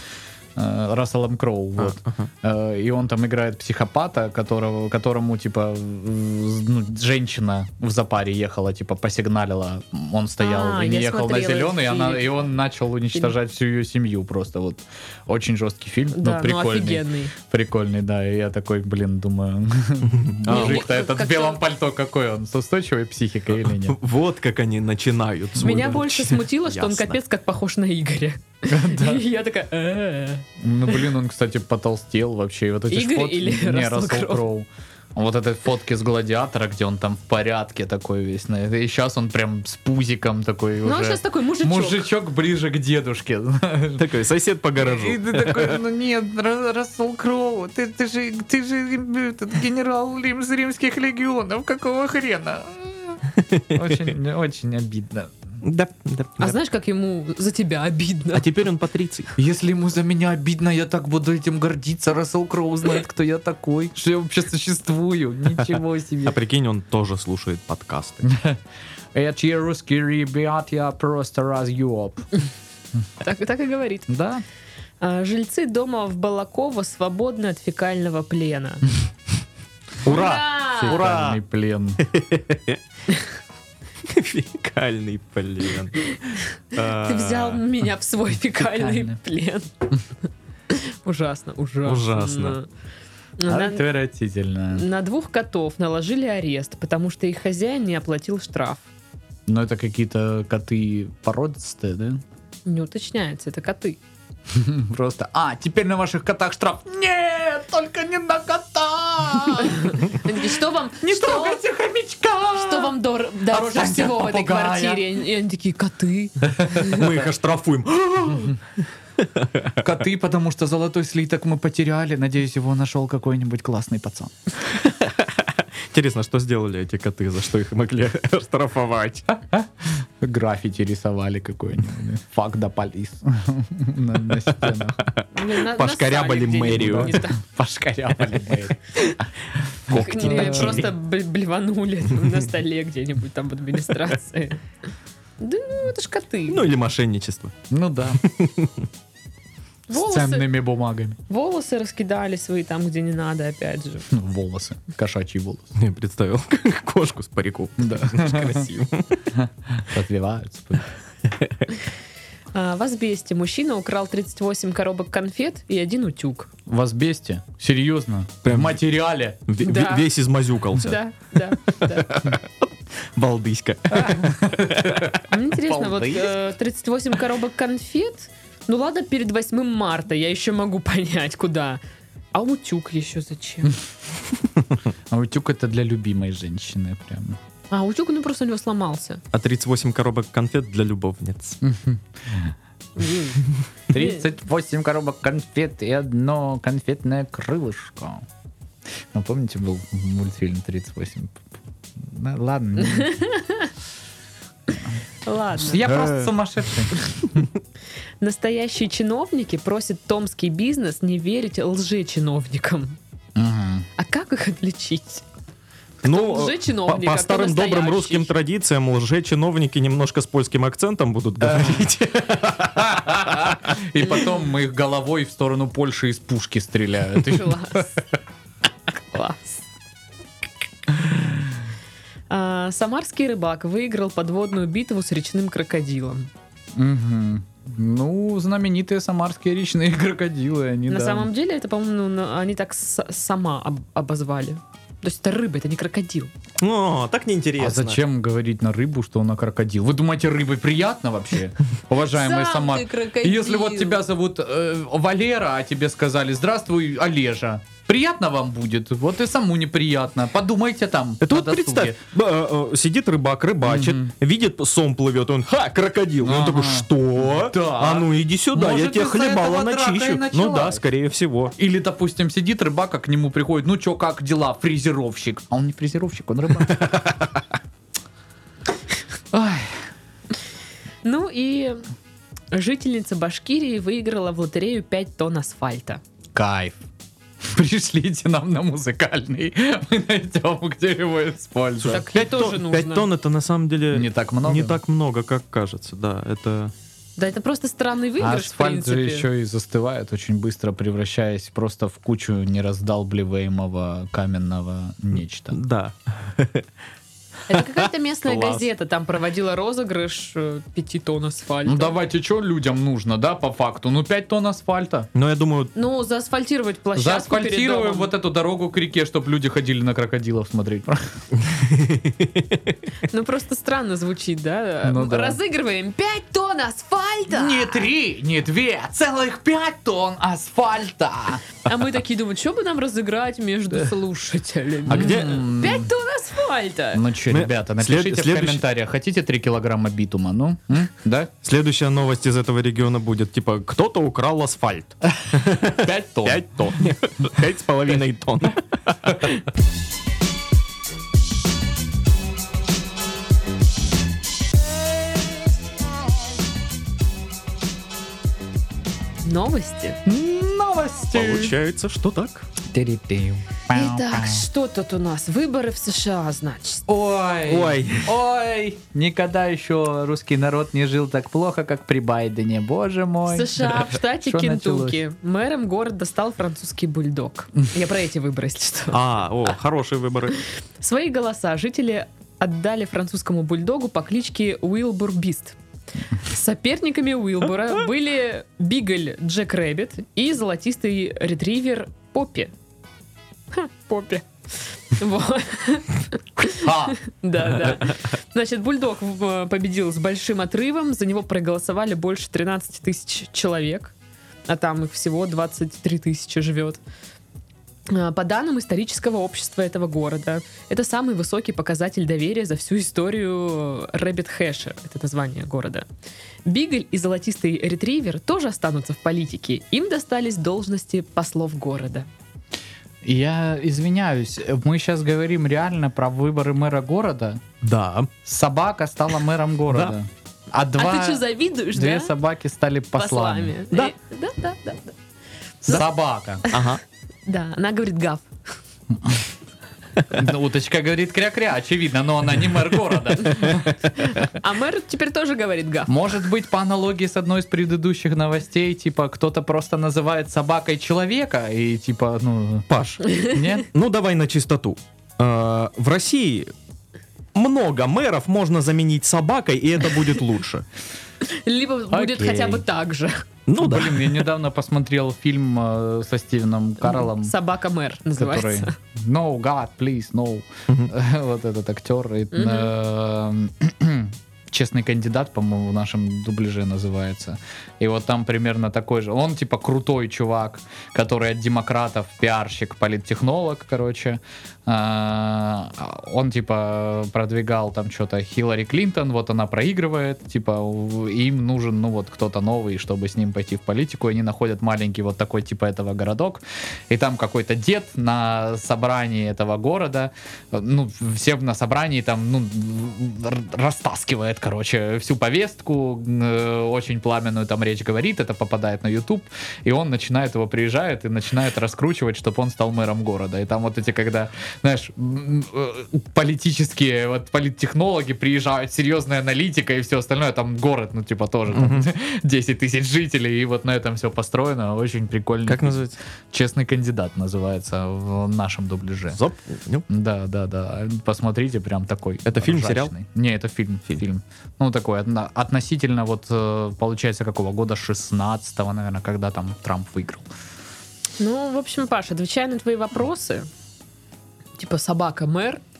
Э, Расселом Кроу, вот. Э, И он там играет психопата, которого, которому, типа, в- ну, женщина в запаре ехала, типа, посигналила. Он стоял А, и не я ехал на смотрела зеленый, и, этот она, фильм. и он начал уничтожать всю ее семью просто. Вот очень жесткий фильм, Да, но ну прикольный. офигенный. Прикольный, да. И я такой, блин, думаю, мужик-то Ну, вот этот в как-то- белом пальто какой он? С устойчивой психикой или нет? Вот как они начинают. свой Меня день. больше смутило, что он Ясно. капец как похож на Игоря. И Я такая... «Э-э». Ну, блин, он, кстати, потолстел вообще. И Вот эти ж Игорь фотки... или Не, Рассел Рассел Кроу? Кроу. Вот этой фотки с Гладиатора, где он там в порядке такой весь. на- И сейчас он прям с пузиком такой Ну, он уже. сейчас такой мужичок. Мужичок ближе к дедушке, знаешь. Такой сосед по И гаражу. ты такой, ну нет, Ра- Рассел Кроу, ты, ты же, ты же этот генерал Рим- римских легионов, какого хрена? Очень, очень обидно. Да, да. А да. знаешь, как ему за тебя обидно? А теперь он патриций. Если ему за меня обидно, я так буду этим гордиться. Рассел Кроу знает, кто я такой, что я вообще существую. Ничего А себе. прикинь, он тоже слушает подкасты. Эти русские ребят, я просто разъеб. Так, так и говорит. Да? А, Жильцы дома в Балаково свободны от фекального плена. Ура! А. Ура! плен. Фекальный А, плен. Ты взял меня в свой фекальный Фекально. плен. Ужасно, ужасно. Ужасно. А На- Отвратительно. На двух котов наложили арест, потому что их хозяин не оплатил штраф. Но Ну, это какие-то коты породистые, да? Не уточняется, это коты. Просто, а, теперь на ваших котах штраф. Нет, только не на кота. Они такие, Что вам, Не что, трогайте хомячка. что вам дор- дороже Оставьте всего в этой попугая. квартире? И они такие, коты. Мы их оштрафуем. Коты, потому что золотой слиток мы потеряли. Надеюсь, его нашел какой-нибудь классный пацан. Интересно, что сделали эти коты, за что их могли оштрафовать? Граффити рисовали какой-нибудь. Фак да полис. На на стенах. Блин, Ну, на- Пошкарябали насали где-нибудь, мэрию. не знаю. Пошкарябали. блин. Когти Не, натянули. Просто б- блеванули на столе где-нибудь там в администрации. Да ну, это ж коты. Ну или мошенничество. Ну да. С Волосы. ценными бумагами. Волосы раскидали свои там, где не надо, опять же. Ну, Волосы. Кошачий волос. Я представил кошку с париком. Да. Красиво. Развиваются. А, В Асбесте мужчина украл 38 коробок конфет и один утюг. В Азбесте? Серьезно? Прям- В материале? Ве- ве- Да. Весь измазюкался. Да, да, да. Балдыська. Мне интересно, вот э, 38 коробок конфет, ну ладно, перед 8 марта я еще могу понять, куда. А утюг еще зачем? А утюг это для любимой женщины прям. А, утюг, ну просто у него сломался. А 38 коробок конфет для любовниц. 38 коробок конфет и одно конфетное крылышко. Ну, помните, был мультфильм 38? Ну, ладно. не- Ладно. Я Э. просто сумасшедший. Настоящие чиновники просят томский бизнес не верить лжечиновникам. А как их отличить? Ну, по, лжечиновник, по а кто старым добрым настоящий? русским традициям лже-чиновники немножко с польским акцентом будут Э. говорить. И потом мы их головой в сторону Польши из пушки стреляют. И Класс. Класс. А, Самарский рыбак выиграл подводную битву с речным крокодилом. Мгм. Ну, знаменитые самарские речные крокодилы, они на да. самом деле, это, по-моему, ну, на- они так с- сама об- обозвали. То есть это рыба, это не крокодил. Ну, так неинтересно. А зачем говорить на рыбу, что она крокодил? Вы думаете, рыбы приятно вообще? Уважаемые Сам Самар... ты крокодил. Если вот тебя зовут э, Валера, а тебе сказали «Здравствуй, Олежа», приятно вам будет? Вот и саму неприятно. Подумайте там Это на вот досуге. представь, б- э, э, сидит рыбак, рыбачит, Мгм. видит, сом плывет, он, ха, крокодил. И Он Ага. такой, что? Да. А ну иди сюда, я Может, тебе из-за хлебала этого драка и начищу. Ну началась. да, скорее всего. Или, допустим, сидит рыбак, а к нему приходит, ну чё, как дела, фрезеровщик? А он не фрезеровщик, он рыбак. Ай, Ну и жительница Башкирии выиграла в лотерею 5 тонн асфальта. Кайф. Пришлите нам на музыкальный, мы найдем, где его использовать. Так тоже Ну, нужно. Пять тонн это на самом деле Не так много. не так много, как кажется. Да, это... Да это просто странный выигрыш, в Асфальт же принципе. еще и застывает очень быстро, превращаясь просто в кучу нераздалбливаемого каменного нечто. Да. Это какая-то местная Класс. газета там проводила розыгрыш 5 тонн асфальта. Ну давайте, что людям нужно, да, по факту? Ну 5 тонн асфальта. Но я думаю, Ну, заасфальтировать площадку Заасфальтируем вот это. эту дорогу к реке, чтобы люди ходили на крокодилов смотреть. Ну, просто странно звучит, да? Ну М, да. Разыгрываем 5 тонн асфальта! Не три, не две, а целых пять тонн асфальта. А мы такие думаем, что бы нам разыграть между слушателями? А где- М, 5 тонн асфальта! Ну что, Мы- ребята, след- напишите в следующий- комментариях, хотите 3 килограмма битума, ну? М? Да? следующая новость из этого региона будет, типа, кто-то украл асфальт. 5 тонн. Пять тонн. Пять с половиной тонн. Новости. Новости. Получается, что так. Терепею. Итак, что тут у нас? Выборы в США, значит. Ой, ой, никогда еще русский народ не жил так плохо, как при Байдене, боже В мой. США, в штате Что Кентукки, мэром города стал французский бульдог. Я про эти выборы, если что. А, о, хорошие выборы. Свои голоса жители отдали французскому бульдогу по кличке Уилбур Бист. Соперниками Уилбура были Бигль Джек Рэббит и золотистый ретривер Поппи. Ха, Поппи. Вот, А, да, да. Значит, бульдог э, победил с большим отрывом, за него проголосовали больше 13 тысяч человек, а там их всего 23 тысячи живет. А, По данным исторического общества этого города, это самый высокий показатель доверия за всю историю Рэббит Хэша, это название города. Бигль и золотистый ретривер тоже останутся в политике. Им достались должности послов города. я извиняюсь, мы сейчас говорим реально про выборы мэра города. Да. Собака стала мэром города. А два... а ты что, завидуешь, Две да? собаки стали послами. Послами. Да. Э, да, да, да, да. Собака. Ага. Да, она говорит гав. Ну, Уточка говорит кря-кря, очевидно, но она не мэр города. А мэр теперь тоже говорит гав. Может быть, по аналогии с одной из предыдущих новостей, типа, кто-то просто называет собакой человека, и типа, ну... Паш, Нет? ну давай на чистоту. Э, В России много мэров можно заменить собакой, и это будет лучше. Либо будет Окей. хотя бы так же. Ну да. Блин, я недавно посмотрел фильм э, со Стивеном Карлом. Собака-мэр который называется. No God, please, no. вот этот актер. и, э, Честный кандидат, по-моему, в нашем дубляже называется. И вот там примерно такой же. Он типа крутой чувак, который от демократов пиарщик, политтехнолог, короче. А, Он типа продвигал там что-то Хиллари Клинтон, вот она проигрывает, типа у- им нужен ну вот кто-то новый, чтобы с ним пойти в политику. И они находят маленький вот такой типа этого городок, и там какой-то дед на собрании этого города, э, ну все на собрании там ну р- растаскивает короче, всю повестку, э, очень пламенную там речь говорит, это попадает на YouTube, и он начинает, его приезжает и начинает раскручивать, чтобы он стал мэром города. И там вот эти, когда, знаешь, м, э, политические, вот политтехнологи приезжают, серьезная аналитика и все остальное, там город, ну, типа, тоже там 10 тысяч жителей, и вот на этом все построено, очень прикольно. Как называется? Честный кандидат называется в нашем дубляже. Запомнил. Да, да, да. Посмотрите, прям такой. Это фильм, ржачный. сериал? Не, это фильм, фильм. Ну, такой, отно- относительно вот, э, получается, какого года? 16-го, наверное, когда там Трамп выиграл. Ну, в общем, Паш, отвечая на твои вопросы, типа собака-мэр,